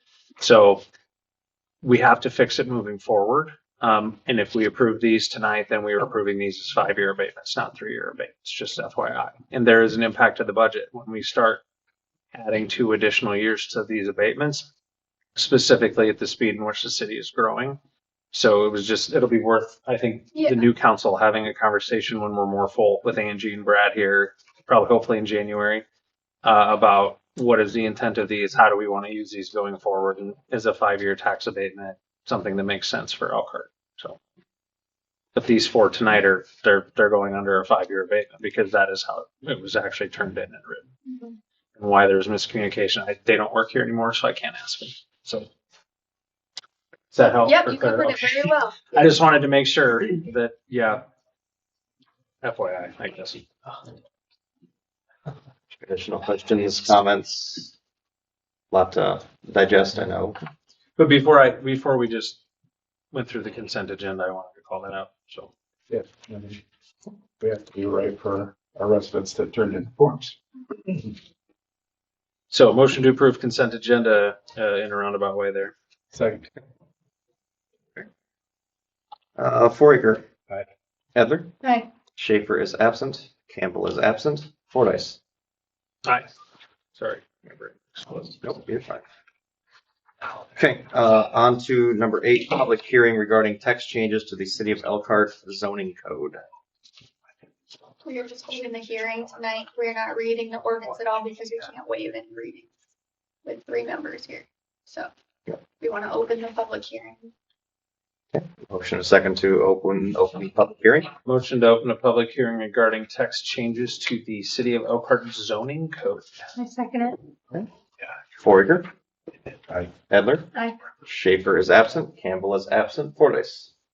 So we have to fix it moving forward. Um, and if we approve these tonight, then we are approving these as five-year abatements, not three-year abatements, just FYI. And there is an impact to the budget when we start adding two additional years to these abatements, specifically at the speed in which the city is growing. So it was just, it'll be worth, I think, Yeah. the new council having a conversation when we're more full with Angie and Brad here, probably hopefully in January, uh, about what is the intent of these? How do we want to use these going forward? And is a five-year tax abatement something that makes sense for Elkhart? So. But these four tonight are, they're, they're going under a five-year abatement because that is how it was actually turned in and written Mm-hmm. and why there's miscommunication. I, they don't work here anymore, so I can't ask them. So does that help? Yep, or you clear covered up? it very well. I just wanted to make sure that, yeah. FYI, I guess. Additional questions, comments? Lot to digest, I know. But before I, before we just went through the consent agenda, I wanted to call that out. So Yeah, I mean, we have to be right for our residents to turn in forms. so motion to approve consent agenda uh, in a roundabout way there. Second, Uh, Foraker. Aye. Edler. Hi. Schaefer is absent. Campbell is absent. Fordice. Aye. Sorry. my brain exploded. Nope, you're fine. Okay, uh, on to number eight, public hearing regarding text changes to the city of Elkhart zoning code. We are just holding the hearing tonight. We're not reading the ordinance at all because we can't waive any reading with three members here. So Yep. we want to open the public hearing. Motion and second to open, open public hearing. Motion to open a public hearing regarding text changes to the city of Elkhart zoning code. I second it. Foraker. Aye. Edler. Aye. Schaefer is absent. Campbell is absent. Fordice.